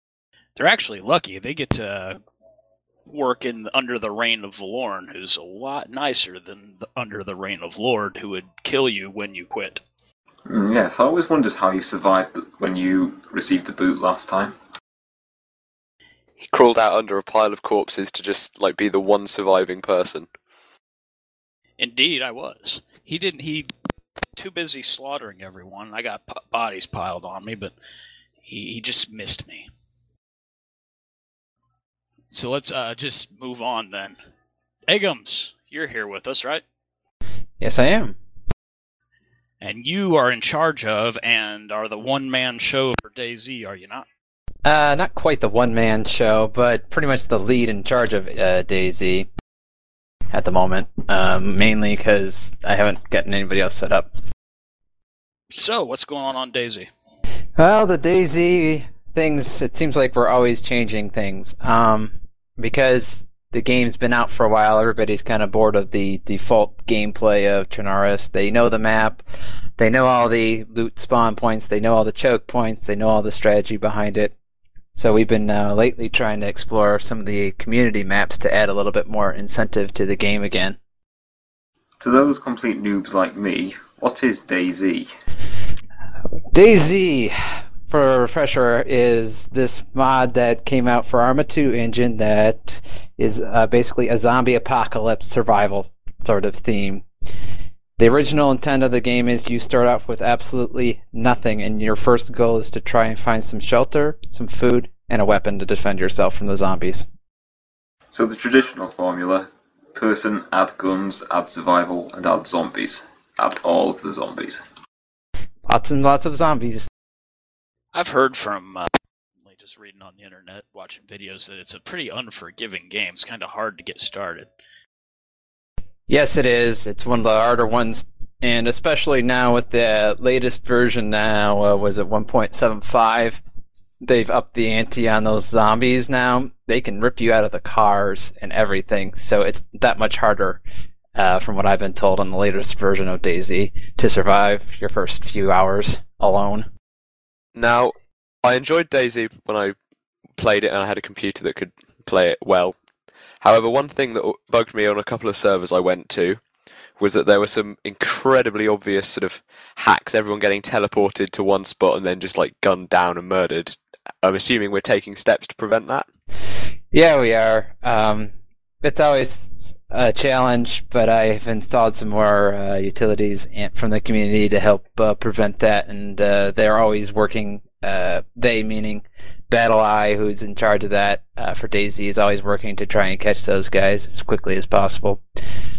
They're actually lucky. They get to work in under the reign of Valorn, who's a lot nicer than the, under the reign of Lord, who would kill you when you quit. Mm, yes, I always wondered how you survived when you received the boot last time. He crawled out under a pile of corpses to just like be the one surviving person. Indeed, I was. He didn't. He too busy slaughtering everyone. I got p- bodies piled on me, but he he just missed me. So let's uh, just move on then. Eggums, you're here with us, right? Yes, I am. And you are in charge of and are the one man show for DayZ, are you not? Uh, not quite the one man show, but pretty much the lead in charge of uh, DayZ at the moment. Um, mainly because I haven't gotten anybody else set up. So, what's going on on DayZ? Well, the DayZ things, it seems like we're always changing things. Um, because the game's been out for a while, everybody's kind of bored of the default gameplay of Chernarus. They know the map, they know all the loot spawn points, they know all the choke points, they know all the strategy behind it. So we've been uh, lately trying to explore some of the community maps to add a little bit more incentive to the game again. To those complete noobs like me, what is DayZ? DayZ, for a refresher, is this mod that came out for Arma 2 engine that is uh, basically a zombie apocalypse survival sort of theme. The original intent of the game is you start off with absolutely nothing, and your first goal is to try and find some shelter, some food, and a weapon to defend yourself from the zombies. So the traditional formula person, add guns, add survival, and add zombies. Add all of the zombies. Lots and lots of zombies. I've heard from uh, just reading on the internet, watching videos, that it's a pretty unforgiving game. It's kind of hard to get started. Yes, it is. It's one of the harder ones, and especially now with the latest version. Now uh, was it 1.75? They've upped the ante on those zombies. Now they can rip you out of the cars and everything. So it's that much harder, uh, from what I've been told on the latest version of DayZ, to survive your first few hours alone. Now, I enjoyed DayZ when I played it and I had a computer that could play it well. However, one thing that bugged me on a couple of servers I went to was that there were some incredibly obvious sort of hacks, everyone getting teleported to one spot and then just like gunned down and murdered. I'm assuming we're taking steps to prevent that. Yeah, we are. Um, it's always a challenge, but I've installed some more uh, utilities from the community to help uh, prevent that, and uh, they're always working. Uh, they meaning BattlEye, who's in charge of that uh, for DayZ, is always working to try and catch those guys as quickly as possible.